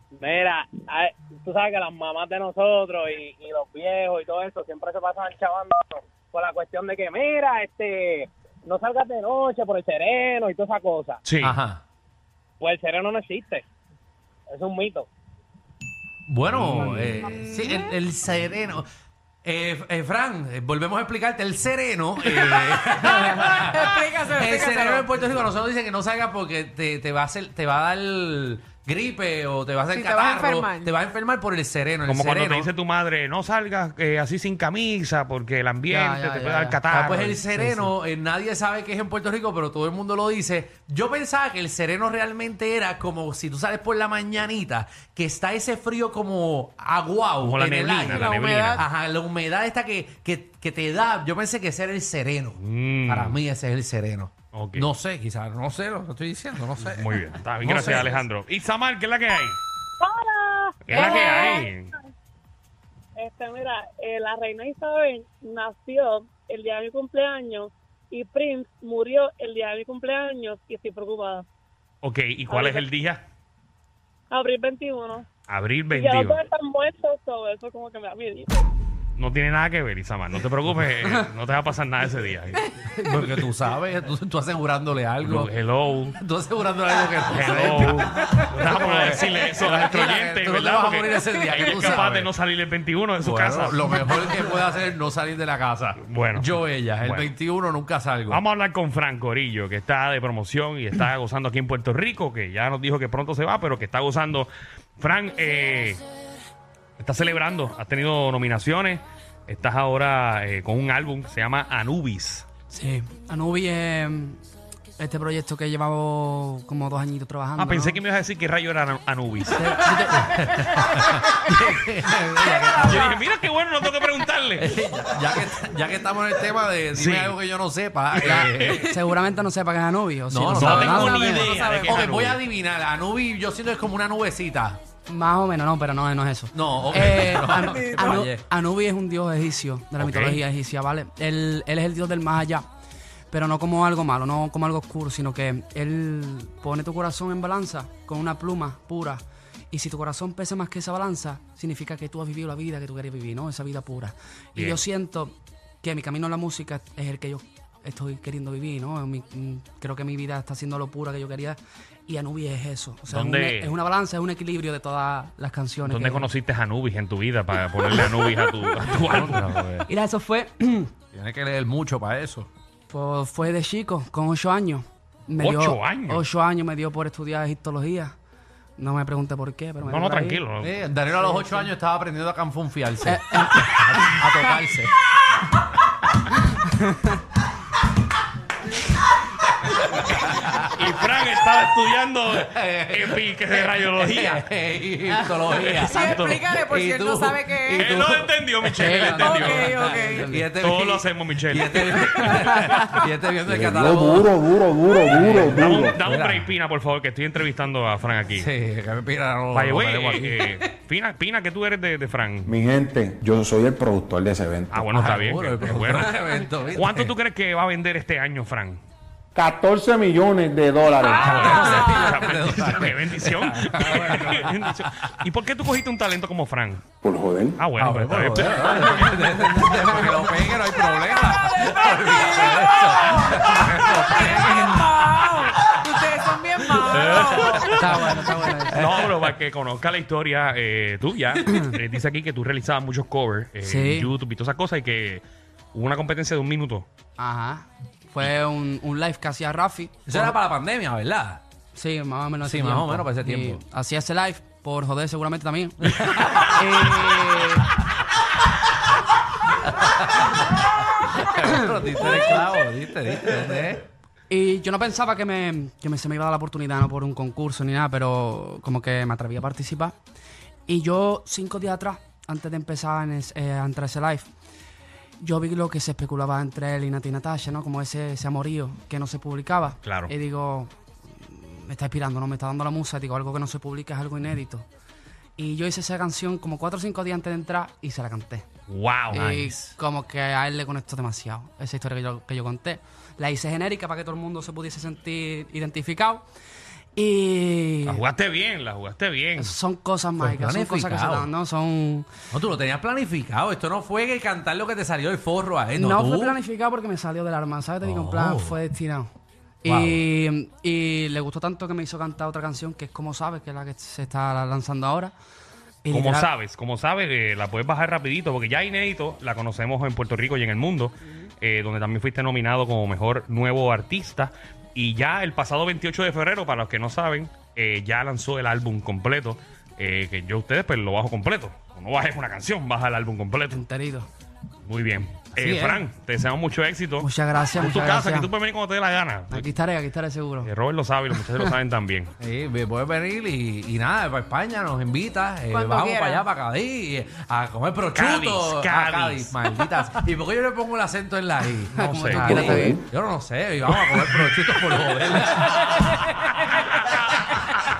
Mira, ay, tú sabes que las mamás de nosotros y, y los viejos y todo eso siempre se pasan chavando con la cuestión de que, mira, este, no salgas de noche por el sereno y toda esa cosa. Sí. Ajá. Pues el sereno no existe. Es un mito. Bueno, eh, sí, el, el sereno. Eh, eh, Fran, eh, volvemos a explicarte. El sereno. eh, Explícaselo, el sereno en explícaselo. Puerto Rico, nosotros dicen que no salgas porque te, te va a hacer, te va a dar gripe o te va a hacer Sí, te vas a catarro. enfermar. te vas a enfermar por el sereno. el Como cuando te sereno. dice tu madre, no salgas eh, así sin camisa porque el ambiente Ya, ya, te puede ya, dar ya. catarro. Ah, pues el sereno, eh, nadie sabe que es en Puerto Rico, pero todo el mundo lo dice. Yo pensaba que el sereno realmente era como si tú sales por la mañanita, que está ese frío como aguau Como la en el neblina, aire. la La neblina. humedad. Ajá, la humedad esta que, que, que te da, yo pensé que ese era el sereno. Mm. Para mí ese es el sereno. Ok. No sé, quizás, no sé lo que estoy diciendo, no sé. Muy bien. Está bien, No gracias, sé. Alejandro. Y Samar, ¿qué es la que hay? ¿Qué es la que hay? Este, mira, eh, la reina Isabel nació el día de mi cumpleaños y Prince murió el día de mi cumpleaños y estoy preocupada. Ok, ¿y cuál es el día? Abril 21. Abril Y ya 21. todos están muertos, todo eso como que me da miedito. No tiene nada que ver, Isamar. No te preocupes, eh, no te va a pasar nada ese día. Porque tú sabes, tú, tú asegurándole algo. Hello. Tú asegurándole algo que no Hello. sabes. No vamos a decirle eso a nuestro Tranquila, oyente, que tú no te ¿verdad? vas a Porque morir ese día, que ella tú es capaz de sabes. no salir el 21 de su Bueno, casa. Lo mejor que puede hacer es no salir de la casa. Bueno. Yo, ella. El Bueno. 21 nunca salgo. Vamos a hablar con Frank Corillo, que está de promoción y está gozando aquí en Puerto Rico, que ya nos dijo que pronto se va, pero que está gozando. Frank, eh, está celebrando, has tenido nominaciones, estás ahora eh, con un álbum, se llama Anubis. Sí. Anubi es este proyecto que llevamos como dos añitos trabajando. Ah, pensé ¿no? que me ibas a decir que rayo era Anu- Anubis. Yo dije, mira qué bueno, no tengo que preguntarle. Eh, ya, que, ya que estamos en el tema de dime Sí. algo que yo no sepa. eh, Seguramente no sepa que es Anubi. O sí, No, no sabe tengo ni nada. sabemos, idea no de sabemos. qué es ok, voy Anubis. a adivinar. Anubi, yo siento que es como una nubecita. Más o menos, no, pero no, no es eso. No, ok. Eh, No, Anu- maldito. Anu- Oye. Anubis es un dios egipcio, de la Ok. mitología egipcia, ¿vale? Él, él es el dios del más allá. pero no como algo malo, no como algo oscuro, sino que Él pone tu corazón en balanza con una pluma pura. Y si tu corazón pesa más que esa balanza, significa que tú has vivido la vida que tú querías vivir, ¿no? Esa vida pura. Bien. Y yo siento que mi camino a la música es el que yo estoy queriendo vivir, ¿no? Mi- mm, creo que mi vida está siendo lo pura que yo quería. Y Anubis es eso. O sea, es, ¿Dónde- un- es una balanza, es un equilibrio de todas las canciones. ¿Dónde que- conociste a Anubis en tu vida para ponerle Anubis a tu, a tu álbum? Mira, eso fue Tienes que leer mucho para eso. Pues fue de chico, con ocho años. Me ¿Ocho dio, años? Ocho años me dio por estudiar egiptología. No me pregunte por qué, pero me No, no, dio por ahí. tranquilo. no. Eh, Danilo a los 8 años estaba aprendiendo a Eh, canfunfiarse. a, a tocarse. Y Frank estaba estudiando epi- que de radiología. Egiptología. Sí, explícale, por ¿Y si él no tú? sabe qué ¿Y es. Él no entendió, Michelle, él Eh, entendió. Ok, ok. Y este- Todos lo hacemos, Y Michelle. este, y este viendo el catálogo. duro, duro, duro, Dame un, dame un Mira. break, Pina, por favor, que estoy entrevistando a Frank aquí. Sí, que me pira, no, By the no way, tenemos aquí. eh, eh, Pina, Pina, que tú eres de, de Frank. Mi gente, yo soy el productor de ese evento. Ah, bueno, está Ah, bien. seguro, que- el que productor bueno. del evento, ¿viste? ¿Cuánto tú crees que va a vender este año, Ah, Frank? 14 millones de dólares. ¡Qué bendición! ¡Qué bendición! ¿Y por qué tú cogiste un talento como Frank? Por joder. Ah, bueno, Ah, pero bueno, está bien. bueno, bueno, porque lo pegue no hay problema. Olvídate de bien malos. Ustedes son bien malos. Está bueno, está bueno. No, pero para que conozca la historia eh, tuya, eh, dice aquí que tú realizabas muchos covers eh, Sí. en YouTube y todas esas cosas y que hubo una competencia de un minuto. Ajá. Fue un, un live que hacía Rafi. eso. Eso era para la pandemia, ¿verdad? Sí, más o menos. Sí, más o menos para ese tiempo. Y Hacía ese live, por joder, seguramente también. Eh, Pero diste en el clavo, diste, diste, ¿eh? y yo no pensaba que, me, que me- se me iba a dar la oportunidad, no por un concurso ni nada, pero como que me atreví a participar. Y yo, cinco días atrás, antes de empezar en es- eh, a entrar a ese live, yo vi lo que se especulaba entre él y Nati Natasha, ¿no? Como ese, ese amorío que no se publicaba. Claro. Y digo, me está inspirando, ¿no? Me está dando la musa. Digo, algo que no se publica es algo inédito. Y yo hice esa canción como cuatro o cinco días antes de entrar y se la canté. ¡Wow! Y Eh, como que a él le conectó demasiado esa historia que yo, que yo conté. La hice genérica para que todo el mundo se pudiese sentir identificado. Y La jugaste bien, la jugaste bien. son cosas mágicas, son cosas que se planificado. dan, ¿no? Son... No, tú lo tenías planificado. Esto no fue que cantar lo que te salió el forro a él, No, no, tú. fue planificado porque me salió del arma, ¿sabes? Te digo, en Oh. plan, fue destinado. Y, y le gustó tanto que me hizo cantar otra canción que es Como Sabes, que es la que se está lanzando ahora. Y Como literal- sabes, como sabes, eh, la puedes bajar rapidito porque ya inédito la conocemos en Puerto Rico y en el mundo, eh, donde también fuiste nominado como mejor nuevo artista. Y ya el pasado 28 de febrero, para los que no saben, eh, ya lanzó el álbum completo, eh, que yo a ustedes pues lo bajo completo. No bajes una canción, baja el álbum completo. Enterito. Muy bien. Así Eh, es. Fran, te deseamos mucho éxito. Muchas gracias, En tu muchas casa, gracias. que tú puedes venir cuando te dé la gana. Aquí estaré, aquí estaré seguro. Eh, Robert lo sabe y los muchachos lo saben también. Sí, me puedes venir y, y nada, para España nos invitas. eh, Cuando vamos quieras. para allá, para Cádiz, eh, a comer Cádiz, prosciutto. Cádiz. A Cádiz, malditas. ¿Y por qué yo le pongo el acento en la I? No Como sé. tú quieras, está bien. Yo no sé, y vamos a comer prosciutto por joder.